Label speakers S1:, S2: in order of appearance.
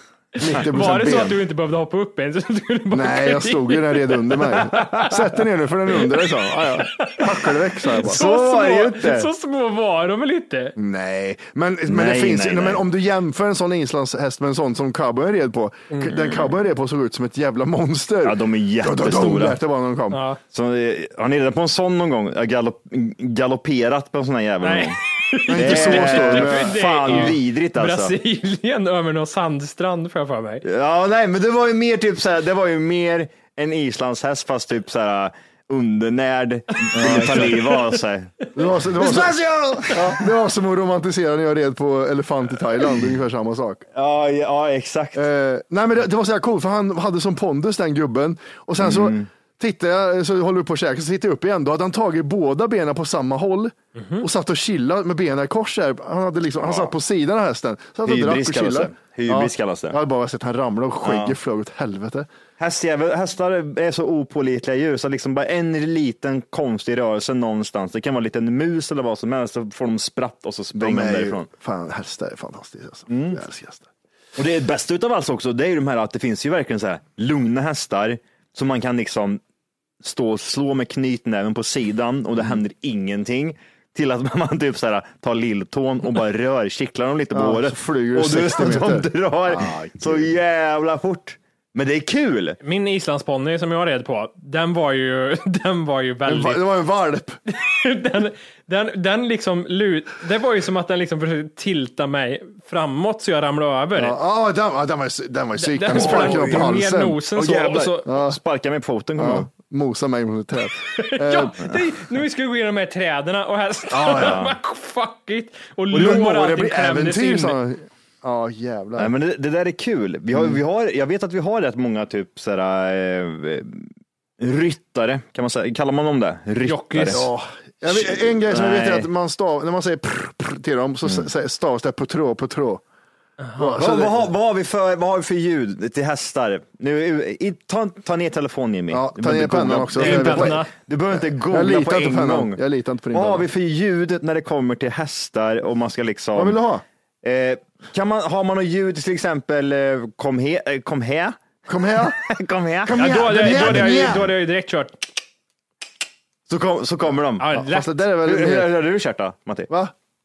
S1: 90
S2: Var det så
S1: ben.
S2: att du inte behövde hoppa upp ens?
S1: Nej, jag stod ju där red under mig. Sätt dig ner nu för den är under dig, sa jag bara.
S3: Så var det ju inte.
S2: Så små var de väl inte?
S1: Nej, men, men
S3: Nej,
S1: det finns
S3: nej, nej.
S1: men om du jämför en sån islandshäst med en sån som cowboyen red på. Den cowboyen red på såg ut som ett jävla monster.
S3: Ja, de är jättestora.
S1: Ja, de bara när de kom.
S2: Ja.
S3: Så, eh, har ni redan på en sån någon gång? Galopp, galopperat på en sån här jävel någon gång?
S1: Men inte så stor. Men,
S2: Det är
S3: Fan vidrigt alltså.
S2: Brasilien över någon sandstrand får jag för mig.
S3: Ja, nej, men det var ju mer typ så här, det var ju mer en islandshäst fast typ så här undernärd, ville ta livet av sig.
S1: det, var, så- det, var så,
S3: Despacio!
S1: ja, det var som att romantisera när jag red på elefant i Thailand. Ungefär samma sak.
S3: Ja, ja, exakt.
S1: Eh, nej men det, det var så här coolt för han hade som pondus den gubben och sen så
S3: Mm.
S1: Tittade jag, så håller vi på att käka, så tittar jag upp igen. Då hade han tagit båda benen på samma håll
S3: Mhm.
S1: och satt och chillade med benen i kors här. Han, hade liksom, han satt på sidan av hästen. Satt och drack
S3: Hybris
S1: och
S3: kallas
S1: chillade.
S3: det. Hybris kallas det.
S1: Jag hade bara sett han ramla och skägget flög åt helvete.
S3: Hästjävel, hästar är så opålitliga djur så liksom bara en liten konstig rörelse någonstans. Det kan vara en liten mus eller vad som helst så får de spratt och så
S1: De
S3: springer de
S1: ju,
S3: därifrån.
S1: fan hästar är fantastiskt alltså.
S3: Mm.
S1: Jag älskar hästar.
S3: Och det bästa utav allt också, det är ju de här att det finns ju verkligen så här lugna hästar som man kan liksom stå och slå med knytnäven på sidan
S1: Mm.
S3: och det händer ingenting. Till att man typ så här tar lilltån och bara rör, kittlar dem lite på
S1: Ja,
S3: håret.
S1: så flyger du
S3: och
S1: 60
S3: de
S1: meter.
S3: drar
S1: Ah,
S3: så jävla fort. Men det är kul.
S2: Min islandsponny som jag red på, den var ju, den var ju väldigt...
S1: det var en valp.
S2: den, den, den liksom lut, det var ju som att den liksom försökte tilta mig framåt så jag ramlade över.
S1: Ja, ah, den, ah, den var, den var psyk.
S2: den
S1: Den sparkade
S2: sprang
S1: mig på
S2: ner
S1: halsen.
S2: nosen
S3: Och
S2: så. Och så
S3: Sparka mig på foten kommer
S1: Ja. Mosa mig mot ett träd.
S2: ja, det, nu ska vi gå igenom de här träden och hästarna bara fuck it. Och,
S1: Och
S2: lår
S1: blir äventyr, han. Ja, jävlar.
S3: Nej, men det, det där är kul. Vi har,
S1: Mm.
S3: vi har, jag vet att vi har rätt många typ sådär, eh, ryttare, kan man säga, kallar man dem det? Ryttare.
S1: Ja, jag vet, en grej som jag vet är
S3: Nej.
S1: att man stav, när man säger prr, prr till dem så mm. stavas det på trå, på trå. Ja, så
S3: Vad,
S1: det-
S3: vad, har, vad, har vi för, vad har vi för ljud till hästar? Nu, i- ta, ta ner telefonen Jimmy.
S1: Ja, ta ner pennan också.
S3: Du behöver
S2: Det är
S3: inte-
S2: penna.
S3: Du behöver inte googla på en gång.
S1: Jag litar inte på din
S3: Vad har vi för ljud när det kommer till hästar och man ska liksom...
S1: Vad vill du ha?
S3: Eh, kan man, har man något ljud till exempel, eh, kom, he, eh, kom här,
S1: Kom här.
S3: kom här.
S1: Kom
S2: Ja,
S1: här.
S2: då, hade,
S1: den
S2: jag- då, hade jag, jag ju direkt kört.
S3: Så, kom, så kommer de.
S2: Ja,
S1: Fast
S2: rätt.
S1: det där är väl
S3: Hur, hur hade du kört då, Matti?
S1: Va?